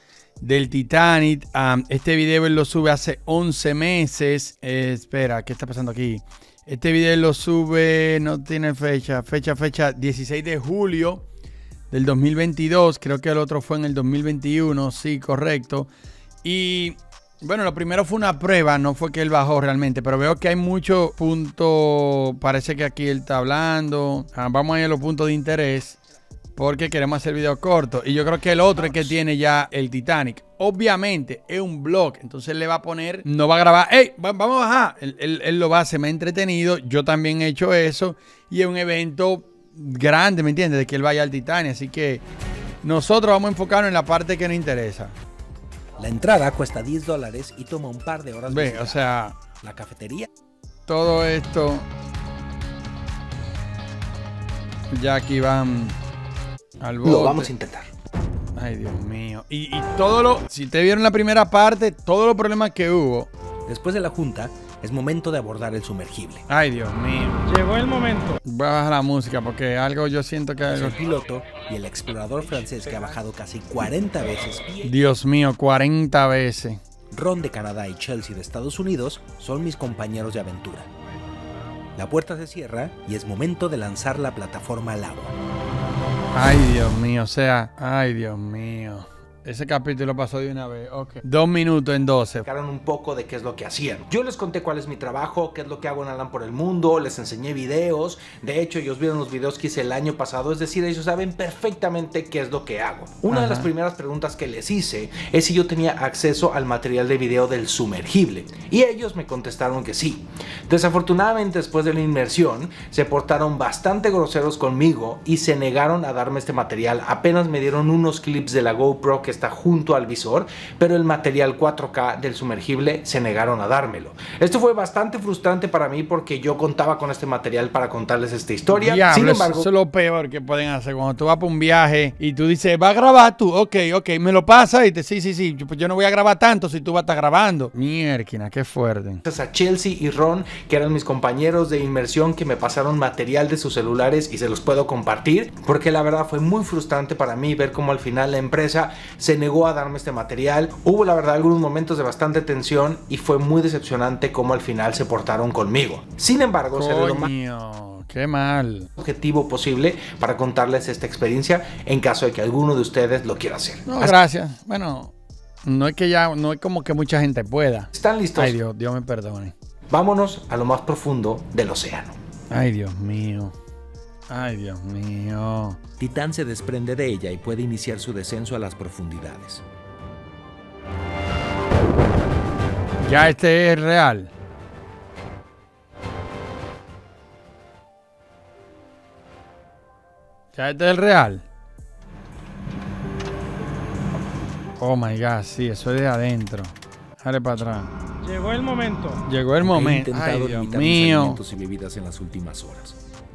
del Titanic. este video él lo sube hace 11 meses. Eh, espera, ¿qué está pasando aquí? Este video lo sube, no tiene fecha, fecha, fecha, 16 de julio del 2022, creo que el otro fue en el 2021, sí, correcto. Y bueno, lo primero fue una prueba, no fue que él bajó realmente, pero veo que hay muchos puntos, parece que aquí él está hablando. Ah, vamos a ir a los puntos de interés porque queremos hacer video corto. Y yo creo que el otro es que tiene ya el Titanic. Obviamente es un blog, entonces le va a poner, no va a grabar, hey, vamos a bajar. Él, él lo va a hacer, me ha entretenido, yo también he hecho eso y es un evento grande, ¿me entiendes? De que él vaya al Titanic. Así que nosotros vamos a enfocarnos en la parte que nos interesa. La entrada cuesta 10 dólares y toma un par de horas. Ve, o sea. La cafetería. Todo esto. Ya aquí van al bote. Lo vamos a intentar. Ay, Dios mío. Y, y todo lo. Si te vieron la primera parte, todos los problemas que hubo. Después de la junta, es momento de abordar el sumergible. Ay, Dios mío. Llegó el momento. Voy a bajar la música porque algo yo siento que... el piloto y el explorador francés que ha bajado casi 40 veces. Dios mío, 40 veces. Ron de Canadá y Chelsea de Estados Unidos son mis compañeros de aventura. La puerta se cierra y es momento de lanzar la plataforma al agua. Ay, Dios mío, o sea, ay, Dios mío. Ese capítulo pasó de una vez, ok. Dos minutos en doce. Un poco de qué es lo que hacían. Yo les conté cuál es mi trabajo, qué es lo que hago en Alan por el Mundo, les enseñé videos. De hecho, ellos vieron los videos que hice el año pasado, es decir, ellos saben perfectamente qué es lo que hago. Una de las primeras preguntas que les hice es si yo tenía acceso al material de video del sumergible. Y ellos me contestaron que sí. Desafortunadamente, después de la inmersión, se portaron bastante groseros conmigo y se negaron a darme este material. Apenas me dieron unos clips de la GoPro que está junto al visor, pero el material 4K del sumergible se negaron a dármelo. Esto fue bastante frustrante para mí porque yo contaba con este material para contarles esta historia. Sin embargo, eso es lo peor que pueden hacer cuando tú vas para un viaje y tú dices, va a grabar tú, ok, ok, me lo pasa y te sí, sí, sí, yo, pues yo no voy a grabar tanto si tú vas a estar grabando. Mierda, qué fuerte. Gracias a Chelsea y Ron, que eran mis compañeros de inmersión, que me pasaron material de sus celulares y se los puedo compartir, porque la verdad fue muy frustrante para mí ver cómo al final la empresa se negó a darme este material. Hubo la verdad algunos momentos de bastante tensión y fue muy decepcionante cómo al final se portaron conmigo. Sin embargo, se lo más qué mal objetivo posible para contarles esta experiencia en caso de que alguno de ustedes lo quiera hacer. No, gracias. Bueno, no es que ya, no es como que mucha gente pueda. ¿Están listos? Ay Dios, Dios me perdone. Vámonos a lo más profundo del océano. Ay Dios mío. Ay, Dios mío. Titán se desprende de ella y puede iniciar su descenso a las profundidades. Ya este es real. Ya este es el real. Oh my god, sí, eso es de adentro. Dale para atrás. Llegó el momento. Llegó el momento. Ay, Dios mío. y bebidas en las últimas horas.